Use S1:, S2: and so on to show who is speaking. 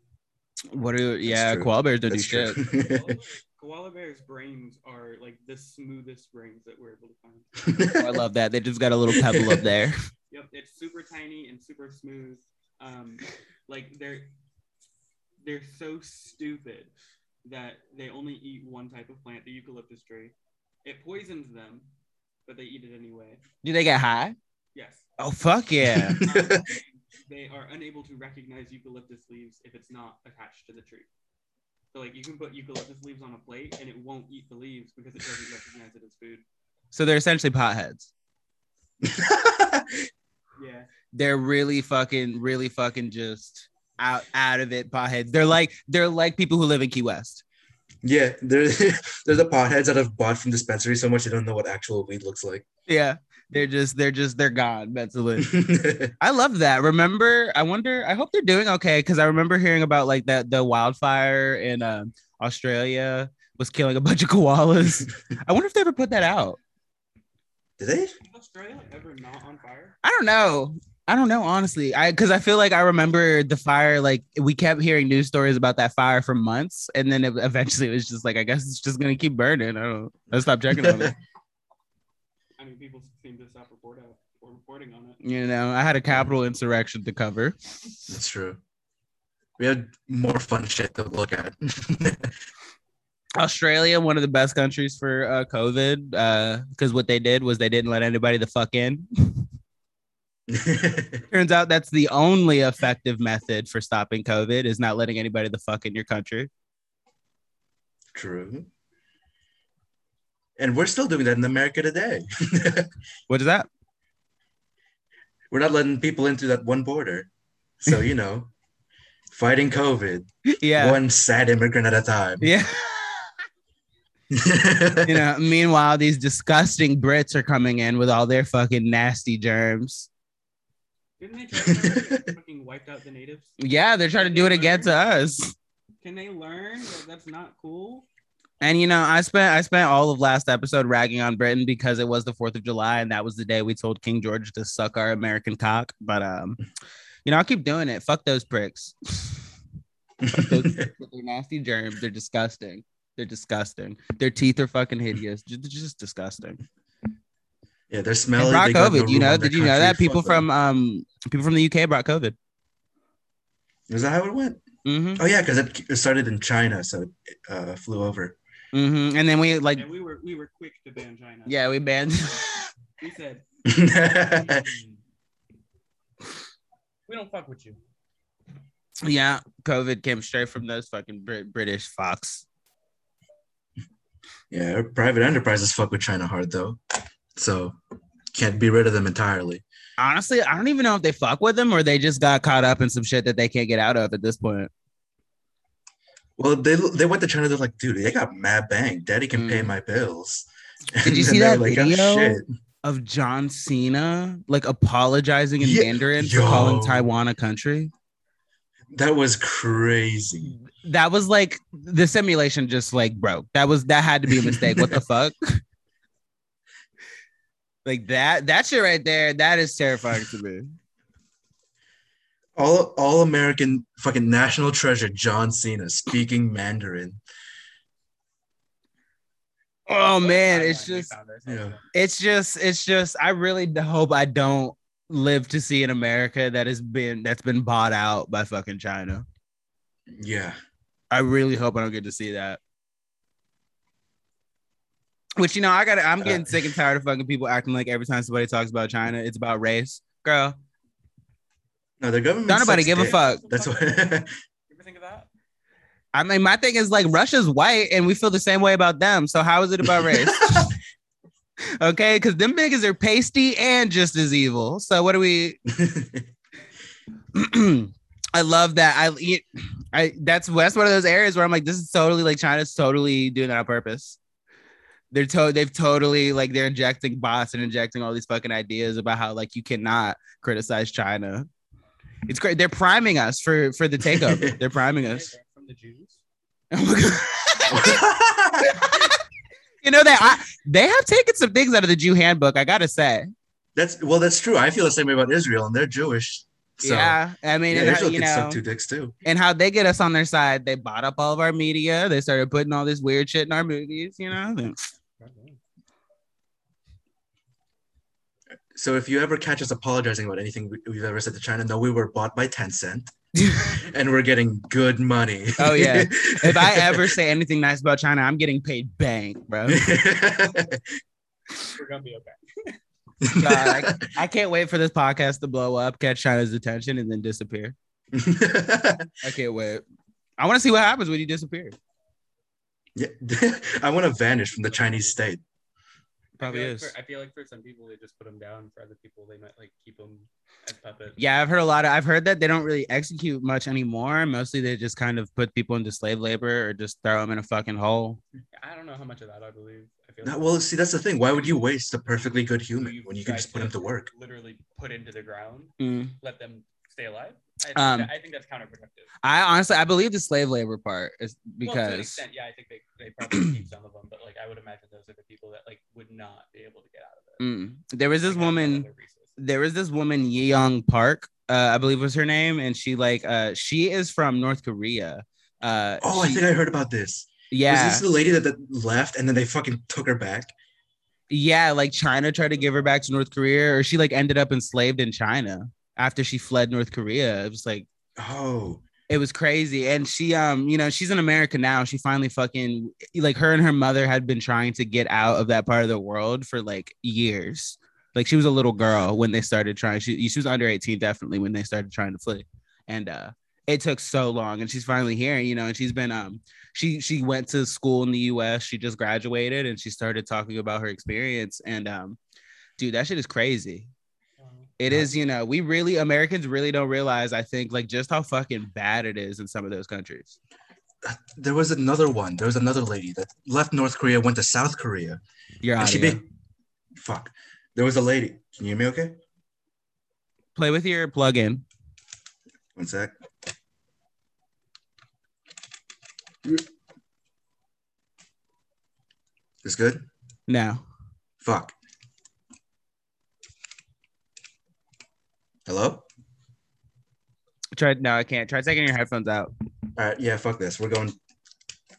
S1: What are yeah,
S2: true.
S1: koala bears don't do
S2: That's
S1: shit.
S2: true.
S3: Koala, bears, koala bears' brains are like the smoothest brains that we're able to find.
S1: Oh, I love that. They just got a little pebble up there.
S3: Yep, it's super tiny and super smooth. Um, like they're they're so stupid that they only eat one type of plant, the eucalyptus tree. It poisons them, but they eat it anyway.
S1: Do they get high?
S3: Yes.
S1: Oh fuck yeah.
S3: Um, they are unable to recognize eucalyptus leaves if it's not attached to the tree. So like you can put eucalyptus leaves on a plate and it won't eat the leaves because it doesn't recognize it as food.
S1: so they're essentially potheads.
S3: Yeah.
S1: They're really fucking, really fucking just out out of it potheads. They're like they're like people who live in Key West.
S2: yeah, they're, they're the potheads that have bought from dispensary so much they don't know what actual weed looks like.
S1: Yeah. They're just they're just they're gone mentally. I love that. Remember, I wonder, I hope they're doing okay because I remember hearing about like that the wildfire in um, Australia was killing a bunch of koalas. I wonder if they ever put that out.
S2: Did they?
S3: Is Australia ever not on fire?
S1: I don't know. I don't know, honestly. I because I feel like I remember the fire, like we kept hearing news stories about that fire for months, and then it, eventually it was just like, I guess it's just gonna keep burning. I don't I stopped checking on it.
S3: I mean, seem to stop report out, or reporting on it.
S1: You know, I had a Capitol insurrection to cover.
S2: That's true. We had more fun shit to look at.
S1: Australia, one of the best countries for uh, COVID, because what they did was they didn't let anybody the fuck in. Turns out that's the only effective method for stopping COVID is not letting anybody the fuck in your country.
S2: True. And we're still doing that in America today.
S1: What is that?
S2: we're not letting people into that one border. So, you know, fighting COVID,
S1: Yeah.
S2: one sad immigrant at a time.
S1: Yeah. you know, meanwhile, these disgusting Brits are coming in with all their fucking nasty germs.
S3: Didn't they try to fucking wiped out the natives?
S1: Yeah, they're trying to do it again to us.
S3: Can they learn that that's not cool?
S1: And you know, I spent I spent all of last episode ragging on Britain because it was the Fourth of July, and that was the day we told King George to suck our American cock. But um, you know, I'll keep doing it. Fuck those pricks. Fuck those pricks with their nasty germs. They're disgusting. They're disgusting. Their teeth are fucking hideous. Just, just disgusting.
S2: yeah, they're smelly.
S1: brought
S2: they no
S1: COVID. You know? Did you know that people from um people from the UK brought COVID?
S2: Is that how it went?
S1: hmm
S2: Oh yeah, because it, it started in China, so it uh, flew over.
S1: Hmm And then we like,
S3: And we were we were quick to ban China.
S1: yeah, we banned.
S3: We said we don't fuck with you.
S1: yeah, COVID came straight from those fucking Brit- British Fox.
S2: Yeah, private enterprises fuck with China hard though, so can't be rid of them entirely.
S1: Honestly, I don't even know if they fuck with them or they just got caught up in some shit that they can't get out of at this point.
S2: Well, they they went to China. They're like, dude, they got mad bank. Daddy can pay
S1: Mm.
S2: my bills.
S1: Did you see that
S2: like, "Oh,
S1: video?
S2: shit."
S1: Of John Cena like apologizing in
S2: Yeah,
S1: Mandarin for calling. Taiwan a country.
S2: That was crazy.
S1: That was like the simulation just like broke. That was that had to be a mistake. what the fuck? Like that, that shit right there, that is terrifying to me.
S2: All all American fucking national treasure John Cena speaking Mandarin.
S1: Oh man, it's just
S2: Yeah.
S1: it's just it's just I really hope I don't live to see an America that has been that's been bought out by fucking China.
S2: Yeah.
S1: I really hope I don't get to see that. Which you know, I got I'm getting
S2: Uh,
S1: sick and tired of fucking people acting like every time somebody talks about China, it's about race. Girl,
S2: No, their government.
S1: don't nobody
S2: sucks
S1: give a fuck.
S2: That's what.
S3: You ever think of that?
S1: I mean, my thing is like Russia's white and we feel the same way about them. So how is it about race? okay, because them niggas are pasty and just as evil. So what do we I love that. I, I that's that's one of those areas where I'm like, this is totally like China's totally doing that on purpose. They're to they've totally like they're injecting bots and injecting all these fucking ideas about how like you cannot criticize China. It's great. They're priming us for for the takeover. They're priming us.
S3: From the Jews.
S1: Oh you know that I, they have taken some things out of the Jew handbook. I gotta say.
S2: that's well, that's true. I feel the same way about Israel, and they're Jewish. So,
S1: yeah, I mean,
S2: yeah,
S1: and how,
S2: Israel
S1: you know,
S2: suck two dicks too.
S1: and how they get us on their side. They bought up all of our media. They started putting all this weird shit in our movies. You know, Then-
S2: So if you ever catch us apologizing about anything we- we've ever said to China, no, we were bought by Tencent, and we're getting good money.
S1: Oh, yeah. if I ever say anything nice about China, I'm getting paid bank, bro.
S3: We're gonna be okay.
S1: God, I, I can't wait for this podcast to blow up, catch China's attention, and then disappear. I can't wait. I want to see what happens when you disappear.
S2: yeah. I want to vanish from the Chinese state.
S1: Probably
S3: I
S1: is.
S3: Like for, I feel like for some people they just put them down. For other people they might like keep them as puppets.
S1: Yeah, I've heard a lot of. I've heard that they don't really execute much anymore. Mostly, they just kind of put people into slave labor or just throw them in a fucking hole.
S3: I don't know how much of that I believe. I feel
S2: No, well, see, that's the thing. Why would you waste a perfectly good human
S3: you
S2: when you can just put him to work?
S3: Literally put into the ground,
S1: Mm.
S3: let them stay alive. I think,
S1: Um,
S3: that, I think that's counterproductive.
S1: I honestly, I believe the slave labor part is
S3: well, to an
S1: because
S3: extent, yeah, I think they, they probably keep some of them, but like I would imagine those are the people that like would not be able to get out of it.
S1: mm, there was this
S3: Like,
S1: woman. There was this woman Yeong Park, uh, I believe was her name, and she like, uh, she is from North Korea. Uh,
S2: Oh, I think I heard about this.
S1: yeah,
S2: Was this the lady that, that left and then they fucking took her back?
S1: yeah, like China tried to give her back to North Korea, or she like ended up enslaved in China after she fled North Korea. It was like
S2: Oh,
S1: it was crazy. And she um you know she's in america now. She finally fucking like her and her mother had been trying to get out of that part of the world for like years. Like she was a little girl when they started trying. She, she was under 18 definitely when they started trying to flee. And uh it took so long. And she's finally here you know and she's been um she she went to school in the us she just graduated and she started talking about her experience. And um dude that shit is crazy it
S2: Yeah.
S1: is, you know, we really Americans really don't realize, I think, like just how fucking bad it is in some of those countries.
S2: Uh, there was another one. There was another lady that left North Korea, went to South Korea. And she be- fuck. There was a lady. Can you hear me okay?
S1: Play with your plug-in.
S2: One sec. This good?
S1: No.
S2: Fuck. Hello?
S1: Try no, I can't. Try taking your headphones out.
S2: All right, yeah, fuck this. We're going.